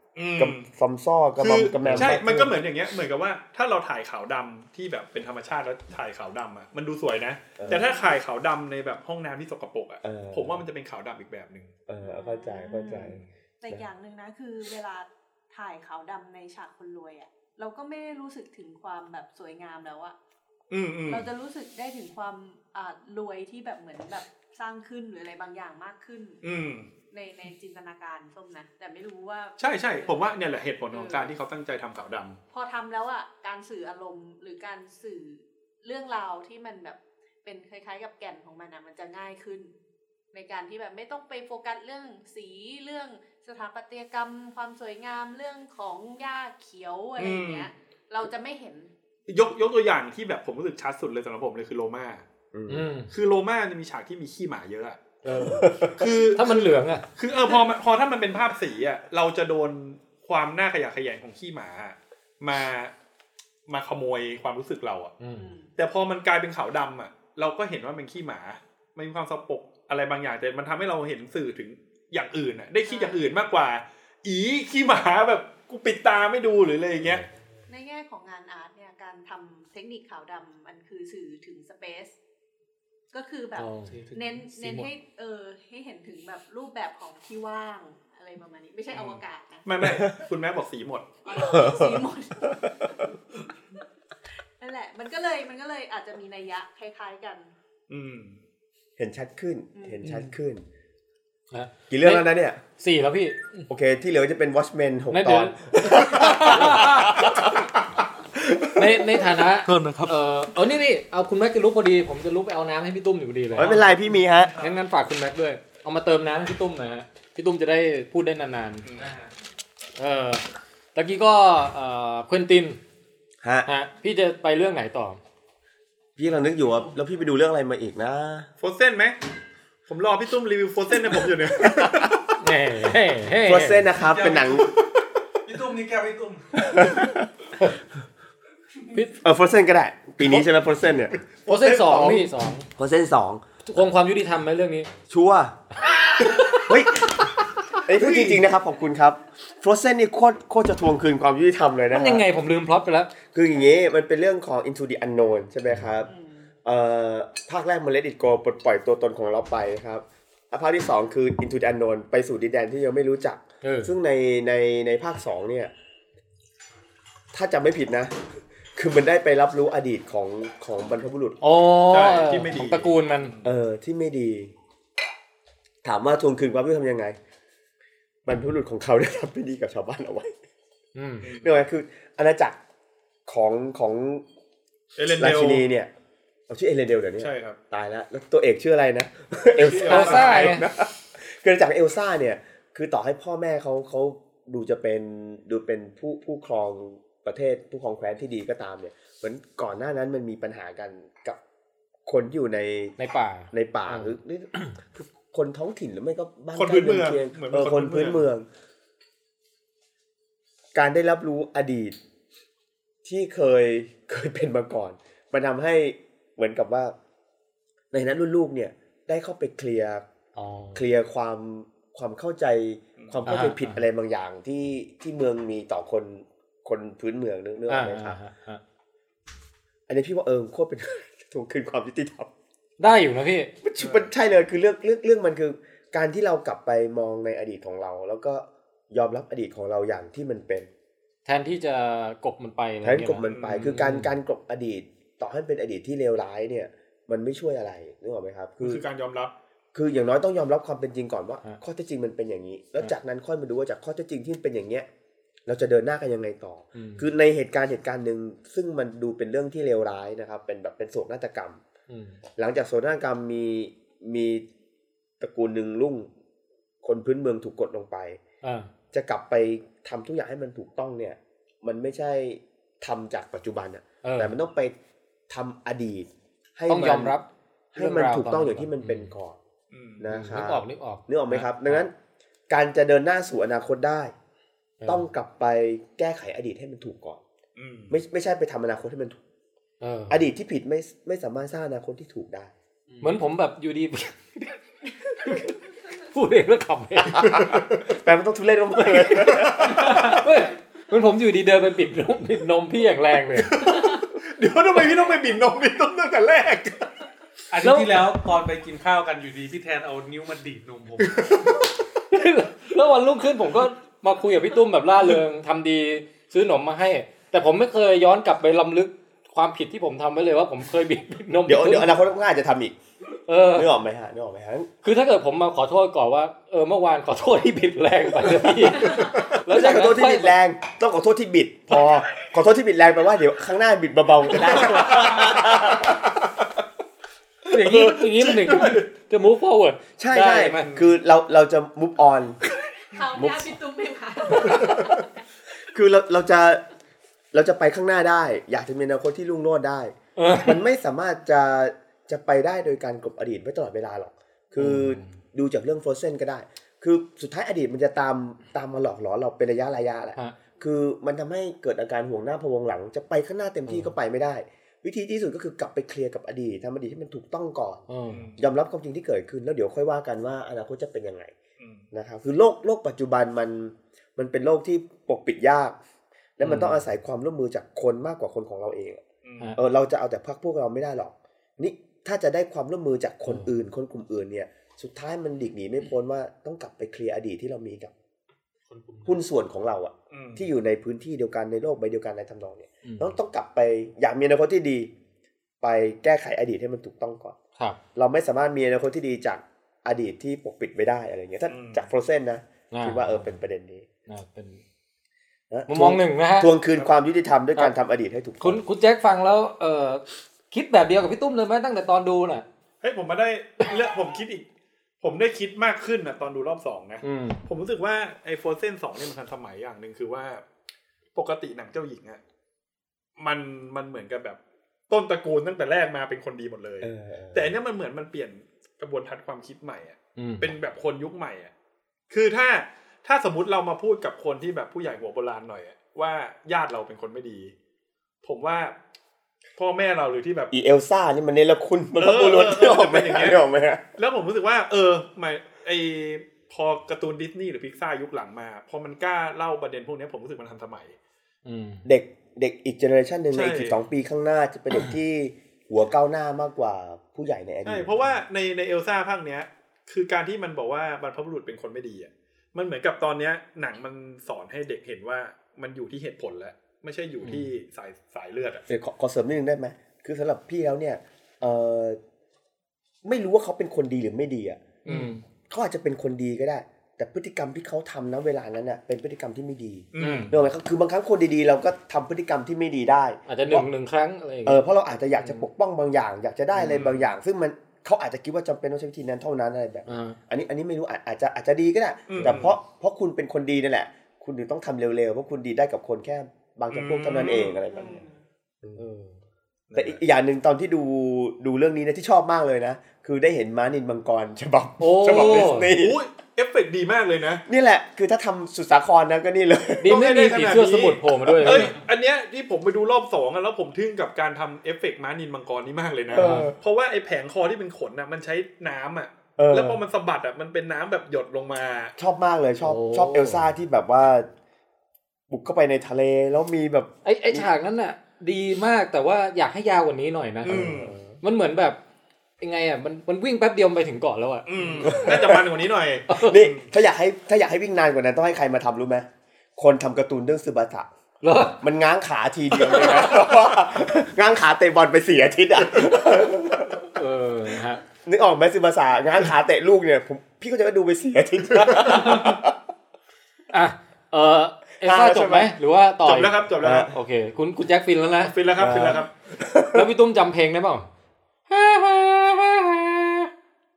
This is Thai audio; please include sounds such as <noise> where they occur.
อืม กับซอมซ่อกระบ คือ อมกระแมม ใช่ แบบ มันก็เหมือนอย่างเงี้ย เหมือนกับว่าถ้าเราถ่ายขาวดำที่แบบเป็นธรรมชาติแล้วถ่ายขาวดำอะมันดูสวยนะ เออ แต่ถ้าถ่ายขาวดำในแบบห้องน้ำที่สกปรกอะ เออ ผมว่ามันจะเป็นขาวดำอีกแบบหนึ่ง เออเข้าใจเข้าใจ แต่อย่างหนึ่งนะคือเวลาถ่ายขาวดำในฉากคนรวยอะ่ะ เราก็ไม่ได้รู้สึกถึงความแบบสวยงามแล้วอะ อืมอืม เราจะรู้สึกได้ถึงความอ่ารวยที่แบบเหมือนแบบสร้างขึ้นหรืออะไรบางอย่างมากขึ้น อืม ในในจินตนาการส้มนะ แต่ไม่รู้ว่า ใช่ใช่ผมว่าเนี่ยแหละเหตุผลของการที่เขาตั้งใจทำขาวดำ พอทำแล้วอะ่ะการสื่ออารมณ์หรือการสื่อเรื่องราวที่มันแบบเป็นคล้ายๆ กับแก่นของมันอะมันจะง่ายขึ้น ในการที่แบบไม่ต้องไปโฟกัสเรื่องสีเรื่องสถาปัตยกรรม ความสวยงามเรื่องของหญ้าเขียวอะไรอย่างเงี้ย เราจะไม่เห็น ยกยกตัวอย่างที่แบบผมรู้สึกชัดสุดเลยสำหรับผมเลยคือโรมา อืม คือโรมาจะมีฉากที่มีขี้หมาเยอะอะ เออ คือ ถ้ามันเหลืองอ่ะ คือเออพอพอถ้ามันเป็นภาพสีอะเราจะโดนความหน้าขยะแขยงของขี้หมาอะมามาขโมยความรู้สึกเราอะ อืม แต่พอมันกลายเป็นขาวดำอะเราก็เห็นว่ามันขี้หมามันมีความสกปรกอะไรบางอย่างแต่มันทำให้เราเห็นสื่อถึงอย่างอื่นอะได้คิดอย่างอื่นมากกว่า อีขี้หมาแบบกูปิดตาไม่ดูหรืออะไรอย่างเงี้ย ในแง่ของงานอาร์ตเนี่ยการทำเทคนิคขาวดำมันคือสื่อถึงสเปซก็คือแบบ เน้นเน้นให้เออให้เห็นถึงแบบรูปแบบของที่ว่างอะไรประมาณนี้ ไม่ใช่อวกาศนะ ไม่ <laughs> ไม่ คุณแม่บอกสีหมด อ๋อเหรอสีหมดนั่นแหละ มันก็เลยมันก็เลยอาจจะมีนัยยะคล้ายๆกัน อืม เห็นชัดขึ้น เห็นชัดขึ้น ฮะ กี่เรื่องแล้วนะเนี่ย สี่แล้วพี่ โอเค ที่เหลือจะเป็น Watchmen หก งั้น ต เดี๋ อย น ว <laughs> ในในฐานะ โทษนะครับ เออเออนี่นี่เอาคุณแม็กจะลุกพอดี ผมจะลุกไปเอาน้ำให้พี่ตุ้มอยู่พอดีเลย ไม่เป็นไรพี่มีฮะ งั้นงั้นฝากคุณแม็กด้วย เอามาเติมน้ำให้พี่ตุ้มหนะฮะพี่ตุ้มจะได้พูดได้นานๆเออตะกี้ก็เออเควินติน ฮะ ฮะพี่จะไปเรื่องไหนต่อ พี่เรานึกอยู่ว่าแล้วพี่ไปดูเรื่องอะไรมาอีกนะ โฟเซนไหม ผมรอพี่ตุ้มรีวิวโฟเซนให้ผมอยู่ <laughs> เนี่ย เฮ้เฮ้เฮ้ โฟเซนนะครับ เป็นหนัง พี่ตุ้มนี่แกพี่ตุ้ม เออโฟเซนก็ได้ ปีนี้ใช่ไหมโฟเซนเนี่ย โปรเซสสองพี่สอง โฟเซนสอง คงความยุติธรรมไหมเรื่องนี้ ชัวร์เฮ้ยไอ้ยพูดจริงๆนะครับ ขอบคุณครับโฟเซนนี่โคตรโคตรจะทวงคืนความยุติธรรมเลยนะ มัน ฮะ ยังไงผมลืมพล็อตไปแล้ว คืออย่างนี้มันเป็นเรื่องของ Into the Unknown ใช่ไหมครับเอ่อภาคแรกมัน Let It Go ปลดปล่อยตัวตนของเราไปครับอ่ะภาคที่ 2 คือ Into the Unknown ไปสู่ดินแดนที่ยังไม่รู้จัก เออ ซึ่งในในในภาค 2 เนี่ย ถ้าจำไม่ผิดนะ <laughs> คือมันได้ไปรับรู้อดีตของของบรรพบุรุษ อ๋อ ใช่ที่ไม่ดี ของตระกูลมัน เออที่ไม่ดี ถามว่าทวงคืนความยุติธรรมยังไง บรรพบุรุษของเขาได้ทำไม่ดีกับชาวบ้านเอาไว้ อืม เนื่องจากคืออาณาจักรของของ เอเลนเด รา ล ชินีเนี่ยเอาชื่อเอเลนเดลเดี๋ยวนี้ ใช่ครับ ตายแล้วแล้วตัวเอกชื่ออะไรนะ <laughs> เอล เอลซ่า ซ่า ไง คือจากเอลซ่าเนี่ย คือต่อให้พ่อแม่เขาเขาดูจะเป็นดูเป็นผู้ผู้ครองประเทศผู้ครองแคว้นที่ดีก็ตามเนี่ย เหมือนก่อนหน้านั้นมันมีปัญหากันกับคนที่อยู่ใน ในป่า ในป่า อ่า หรือหรือคือคนท้องถิ่นหรือไม่ก็บ้าน คน ใก พื้ ล้ น เมือเมืองงเคียง เหมือน เออ ค คน น พื้ พื้ น น เมื เมื อ อง ง การได้รับรู้อดีต ที่เคยเคยเป็นมาก่อน มันทำให้เหมือนกับว่า ในนั้นรุ่นลูกเนี่ย ได้เข้าไปเคลียร์ อ๋อ เคลียร์ความความเข้าใจ ความเข้าใจผิด อ่า อะไรบางอย่างที่ที่เมืองมีต่อคนคนพื้นเมืองนึกนึกอ อ่า อกไหมครับ อ่าอ่า อันนี้พี่ว่าเออโคตรเป็น <laughs> ทวงคืนความยุติธรรม ได้อยู่นะพี่ มัน <laughs> มันใช่เลยคือเรื่องเรื่องเรื่องมันคือการที่เรากลับไปมองในอดีตของเรา แล้วก็ยอมรับอดีตของเราอย่างที่มันเป็น แทนที่จะกบมันไปอะไร แท อน ย่าง กล เงี้ บ ย มันไป คือการการกลบอดีต ต่อให้เป็นอดีตที่เลวร้ายเนี่ย มันไม่ช่วยอะไรนึกออกไหมครับ คือ คือการยอมรับ คืออย่างน้อยต้องยอมรับความเป็นจริงก่อนว่า ข้อเท็จจริงมันเป็นอย่างนี้ แล้วจากนั้นค่อยมาดูว่าจากข้อเท็จจริงที่มันเป็นอย่างเนี้ย เราจะเดินหน้ากันยังไงต่ออ ม คือในเหตุการณ์เหตุการณ์หนึ่งซึ่งมันดูเป็นเรื่องที่เลวร้ายนะครับ เป็นแบบเป็นโศกนาฏกรรม ม หลังจากโศกนาฏกรรมมีมีตระกูลหนึ่งรุ่ง คนพื้นเมืองถูกกดลงไป อ่า จะกลับไปทำทุกอย่างให้มันถูกต้องเนี่ย มันไม่ใช่ทำจากปัจจุบันอะ เออ แต่มันต้องไปทำอดีต ให้ ต้องยอมรับ ให้มันถูกต้องอ เรื่ ย่า องราว งที่มันเป็นก่อน อืม นะครั นึ บ กออกนึกออก นึกออกไหมครับ ดังนั้น การจะเดินหน้าสู่อนาคตได้ เออ ต้องกลับไปแก้ไขอดีตให้มันถูกก่อน อืม ไม่ไม่ใช่ไปทำอนาคตให้มันถูก เออ อดีตที่ผิดไม่ไม่สามารถสร้างอนาคตที่ถูกได้ เหมือนผมแบบอยู่ดี <laughs> พูดเองแล้วขำเอง <laughs> แปลว่าต้องทุเรศลงไป เฮ้ยเหมือนผมอยู่ดีเดินไปปิดนมปิดนมพี่อย่างแรงเลย เดี๋ยวทำไมพี่ต้องไปบิดนมพี่ต้องตั้งแต่แรก อาทิตย์ที่แล้วตอนไปกินข้าวกันอยู่ดีพี่แทนเอานิ้วมาดีดนมผม <laughs> แล้ววันรุ่งขึ้นผมก็มาคุยกับพี่ตุ้มแบบล่าเริง <laughs> ทำดีซื้อหนมมาให้ แต่ผมไม่เคยย้อนกลับไปลำลึกความผิดที่ผมทำไว้เลยว่าผมเคยบิดนม เดี๋ยวเดี๋ยวอนาคตข้างหน้าจะทำอีก เออ นึกออกไหมฮะนึกออกไหมฮะ คือถ้าเกิดผมมาขอโทษก่อนว่าเออเมื่อวานขอโทษที่บิดแรงไปนะพี่ <laughs> แล้วจะขอโทษที่บิดแรง ต้องขอโทษที่บิด พอ ขอโทษที่บิดแรงแปลว่าเดี๋ยวข้างหน้าบิดเบาๆก็ได้ อย่างนี้อย่างนี้มันหนึ่งจะ move forward ใช่ ได้ ใช่ ไหม คือเราเราจะ move on เขาเนี่ยพี่ตุ้มไม่มา คือเราเราจะเราจะไปข้างหน้าได้ อยากจะมีอนาคตที่รุ่งโรจน์ได้ เออ มันไม่สามารถจะจะไปได้โดยการกลบอดีตไว้ตลอดเวลาหรอก คืออดูจากเรื่องโฟรเซนก็ได้ คือสุดท้ายอดีตมันจะตามตามมาหลอกหลอนเราเป็นระยะระยะแหละ ฮะ คือมันทำให้เกิดอาการห่วงหน้าพะวงหลัง จะไปข้างหน้าเต็มที่ก็ไปไม่ได้ วิธีที่สุดก็คือกลับไปเคลียร์กับอดีตทำอดีตให้มันถูกต้องก่อน เออย อมรับความจริงที่เกิดขึ้นแล้วเดี๋ยวค่อยว่ากันว่าอนาคตจะเป็นยังไง อืม นะครับคือโลกโลกปัจจุบันมันมันเป็นโลกที่ปกปิดยาก และมันต้องอาศัยความร่วมมือจากคนมากกว่าคนของเราเอง เออเราจะเอาแต่พักพวกเราไม่ได้หรอก นี่ถ้าจะได้ความร่วมมือจากคนอื่น คนกลุ่มอื่นเนี่ย สุดท้ายมันหลีกหนีไม่พ้นว่าต้องกลับไปเคลียร์อดีตที่เรามีกับหุ้นส่วนของเราอะที่อยู่ในพื้นที่เดียวกันในโลกใบเดียวกันในทำนองเนี่ยต้องต้องกลับไปอยากมีอนาคตที่ดี ไปแก้ไขอดีตให้มันถูกต้องก่อน ครับ เราไม่สามารถมีอนาคตที่ดีจากอดีตที่ปกปิดไว้ได้อะไรเงี้ยถ้า อืม จากโฟรเซนนะคิดว่าเออเป็นประเด็นนี้ น่าเป็น นะ มุมมองหนึ่งนะฮะ ทวงคืนความยุติธรรมด้วยการทำอดีตให้ถูกต้อง คุณคุณแจ็คฟังแล้วเออคิดแบบเดียวกับพี่ตุ้มเลยไหมตั้งแต่ตอนดูน่ะ เฮ้ยผมมาได้เลือกผมคิดอีก ผมได้คิดมากขึ้นนะตอนดูรอบสองนะ อืม ผมรู้สึกว่าไอ้โฟเซนสองเนี่ยมันทันสมัยอย่างหนึ่งคือว่า ปกติหนังเจ้าหญิงอะมันมันเหมือนกับแบบ ต้นตระกูลตั้งแต่แรกมาเป็นคนดีหมดเลย เออเออ แต่อันเนี้ยมันเหมือนมันเปลี่ยนกระบวนทัศน์ความคิดใหม่อะ อืม เป็นแบบคนยุคใหม่อะคือถ้าถ้าสมมติเรามาพูดกับคนที่แบบผู้ใหญ่หัวโบราณหน่อยอะว่าญาติเราเป็นคนไม่ดี ผมว่าพ่อแม่เราหรือที่แบบ อีเอลซ่านี่มันเนรคุณมันพระบุรุษ เออเออ ที่ออกไหม มันเป็นอย่างเงี้ย ที่ออกไหมฮะ แล้วผมรู้สึกว่าเออหมายไอพอการ์ตูนดิสนีย์หรือพิกซ่ายุคหลังมาพอมันกล้าเล่าประเด็นพวกเนี้ยผมรู้สึกมันทันสมัย อืม เด็กเด็กอีกเจเนอเรชันหนึ่ง ใช่ ในอีกสิบสองปีข้างหน้าจะเป็นเด็กที่หัวก้าวหน้ามากกว่าผู้ใหญ่ในอดี ใช่ ต เพราะว่าในในเอลซ่าภาคเนี้ย คือการที่มันบอกว่าบรรพบุรุษเป็นคนไม่ดีอ่ะมันเหมือนกับตอนเนี้ย หนังมันสอนให้เด็กเห็นว่ามันอยู่ที่เหตุผลแล้ว ไม่ใช่อยู่ที่สายสายเลือดอ่ะ เดี๋ยวขอขอเสริมนิดนึงได้ไหมคือสำหรับพี่แล้วเนี่ยเออไม่รู้ว่าเขาเป็นคนดีหรือไม่ดีอ่ะ อืม เขาอาจจะเป็นคนดีก็ได้ แต่พฤติกรรมที่เขาทำนะเวลานั้นน่ะเป็นพฤติกรรมที่ไม่ดี อืม เนกอะไหมครับคือบางครั้งคนดีๆ เราก็ทำพฤติกรรมที่ไม่ดีได้ อาจจะหนึ่งหนึ่งครั้งอะไรอย่าง เอ เงี้ อย เพราะเราอาจจะอยากจะปกป้องบางอย่าง อยากจะได้อะไร อืม บางอย่าง ซึ่งมันเขาอาจจะคิดว่าจำเป็นต้องใช้วิธีนั้นเท่านั้นอะไรแบบ อ่า อันนี้อันนี้ไม่รู้อาจอาจจะอาจจะดีก็ได้ อืม แต่เพราะเพราะคุณเป็นคนดีนั่นแหละ คุณถึงต้องทำเร็วๆเพราะคุณดีได้กับคนแค่บางจำพวกเท่านั้นเองอะไรแบบเนี้ยเออแต่อีกอีกอย่างหนึ่งตอนที่ดูดูเรื่องนี้นะที่ชอบมากเลยนะ คือได้เห็นม้านินมังกรฉบับ โอ้ ฉบับดิสนีย์ อุ้ยเอฟเฟกต์ดีมากเลยนะ นี่แหละคือถ้าทำสุดสาครนะก็นี่เลย ดีไม่มีผีเสื้อสมุดโผล่มาด้วย เอ้ยอันเนี้ยที่ผมไปดูรอบสองอะแล้วผมทึ่งกับการทำเอฟเฟกต์ม้านินมังกรนี่มากเลยนะ เออ เพราะว่าไอ้แผงคอที่เป็นขนน่ะมันใช้น้ำอ่ะ เออ แล้วพอมันสะบัดอ่ะมันเป็นน้ำแบบหยดลงมา ชอบมากเลยชอบ โอ้ ชอบเอลซ่าที่แบบว่า บุกเข้าไปในทะเลแล้วมีแบบ ไอ้ไอ้ฉากนั้นน่ะ ดีมากแต่ว่าอยากให้ยาวกว่านี้หน่อยนะ อืม มันเหมือนแบบยังไงอ่ะมันมันวิ่งแป๊บเดียวไปถึงเกาะแล้วอ่ะ อืมน่าจะมันกว่านี้หน่อย นี่ถ้าอยากให้ถ้าอยากให้วิ่งนานกว่านั้นต้องให้ใครมาทำรู้ไหมคนทำการ์ตูนเรื่องซูบาตะ เหรอ มันง้างขาทีเดียวเลยนะ <laughs> ง้างขาเตะบอลไปสี่อาทิตย์อ่ะ <laughs> เออฮะ นึกออกไหมซูบาตะง้างขาเตะลูกเนี่ยผมพี่ก็จะว่าดูไปสี่อาทิตย์ <laughs> อ่ะเออเอลซ่า อ่า จบไหม ใช่ไหม หรือว่าต่อ จ อีกบแล้วครับจบแล้วครับ โอเค คุณคุณแจ็คฟินแล้วนะ ฟินแล้วครับฟินแล้วครับ แล้วพี่ตุ้มจำเพลงได้เปล่า